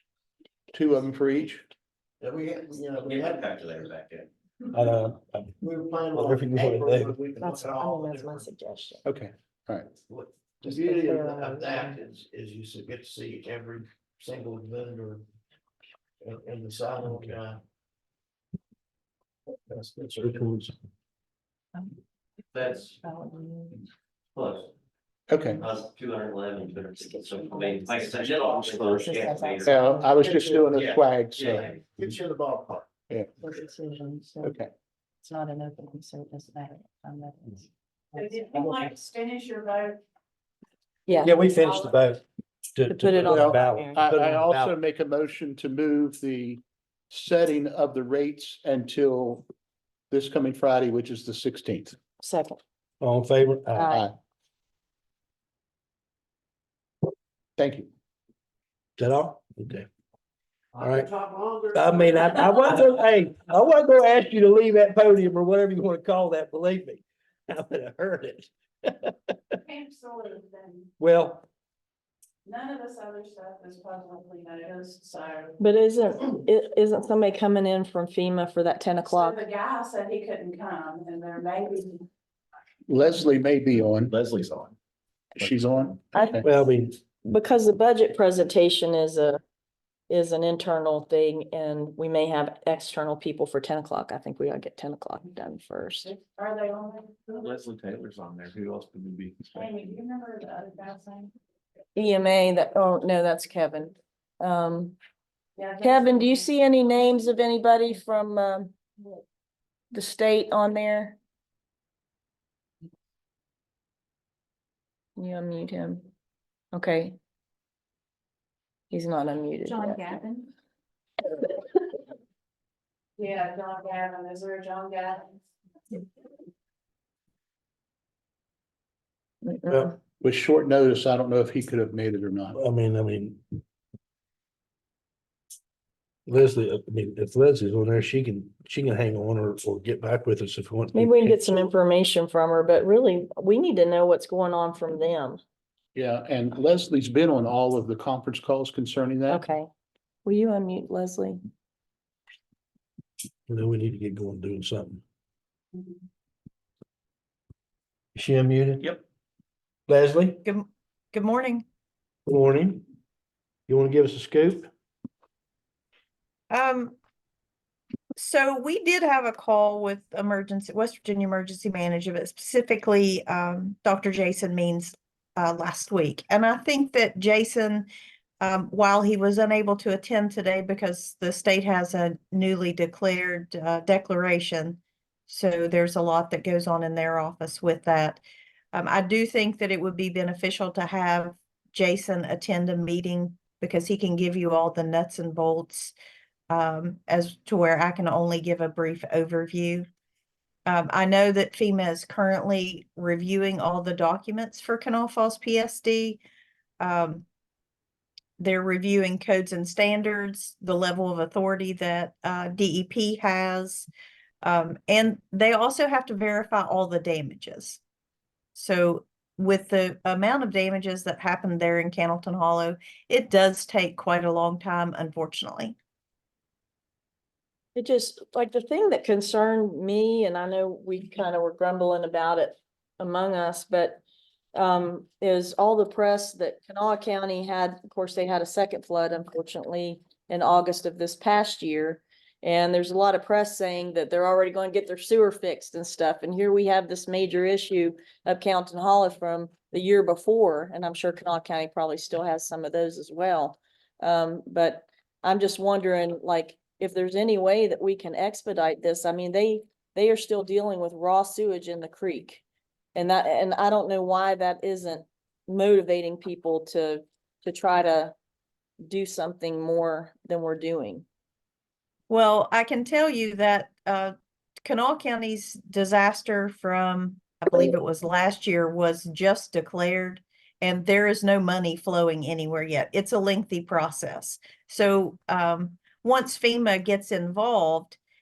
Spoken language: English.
Two of them for each. Yeah, we had, you know, we Get my had, calculator back in. I know. we were planning Well, on. everything was on April, there. but we can look That's, at I all mean, the Oh, that's my different- suggestion. Okay, what- The Just beauty because of they're of on that there. is, is you s- get to see every single vendor and, and the sidewalk guy. That's, that's. That's close. okay. That's two hundred eleven, two hundred sixty, so I mean, like I said, I did all the first calculator. Now, I was just doing a swag, so, Yeah, Get you in the ballpark. For decisions, so okay. it's not an open, so it doesn't matter. I'm not- So did you like to finish your vote? Yeah, Yeah, we finished the vote. to put it on Well, the the ballot. ballot. I, Put it on I the also ballot. make a motion to move the setting of the rates until this coming Friday, which is the sixteenth. Second. All in favor? Aye. Thank you. Is that all? Okay. All I right. could talk longer. I mean, I, I wasn't, hey, I wasn't gonna ask you to leave that podium or whatever you wanna call that, believe me. I would have heard it. Absolutely, then Well, none of this other stuff is publicly noticed, so. But isn't, i- isn't somebody coming in from FEMA for that ten o'clock? So The guy said he couldn't come and there may be Leslie may be on. Leslie's on. She's on. I- Okay. well, I mean, Because the budget presentation is a, is an internal thing and we may have external people for ten o'clock. I think we gotta get ten o'clock done first. Are they only? Leslie Taylor's on there. Who else could we be? Amy, do you remember the other guy's name? EMA, that, oh, no, that's Kevin. Um, Yeah, I think- Kevin, do you see any names of anybody from, um, the state on there? Can You unmute him. Okay. He's not unmuted John yet. Gavin? Yeah, John Gavin, is there a John Gavin? Mm-mm. With short notice, I don't know if he could have made it or not. I mean, I mean. Leslie, I mean, if Leslie's on there, she can, she can hang on or, or get back with us if we want. Maybe we can get some information from her, but really, we need to know what's going on from them. Yeah, and Leslie's been on all of the conference calls concerning that. Okay. Will you unmute Leslie? You know, we need to get going doing something. Mhm. Is She unmuted? Yep. Leslie, Good, m- good morning. good morning. You want to give us a scoop? Um, so we did have a call with emergency, West Virginia Emergency Management, specifically, um, Dr. Jason Means, uh, last week. And I think that Jason, um, while he was unable to attend today because the state has a newly declared, uh, declaration. So there's a lot that goes on in their office with that. Um, I do think that it would be beneficial to have Jason attend a meeting because he can give you all the nuts and bolts um, as to where I can only give a brief overview. Um, I know that FEMA is currently reviewing all the documents for Canal Falls PSD. Um, they're reviewing codes and standards, the level of authority that uh, DEP has. Um, and they also have to verify all the damages. So with the amount of damages that happened there in Cannleton Hollow, it does take quite a long time, unfortunately. It just, like, the thing that concerned me, and I know we kind of were grumbling about it among us, but um, is all the press that Kanawha County had, of course, they had a second flood unfortunately in August of this past year. And there's a lot of press saying that they're already going to get their sewer fixed and stuff. And here we have this major issue of Countin Hollow from the year before, and I'm sure Kanawha County probably still has some of those as well. Um, but I'm just wondering, like, if there's any way that we can expedite this, I mean, they, they are still dealing with raw sewage in the creek. And that, and I don't know why that isn't motivating people to, to try to do something more than we're doing. Well, I can tell you that uh, Kanawha County's disaster from, I believe it was last year, was just declared. And there is no money flowing anywhere yet. It's a lengthy process. So um, once FEMA gets involved,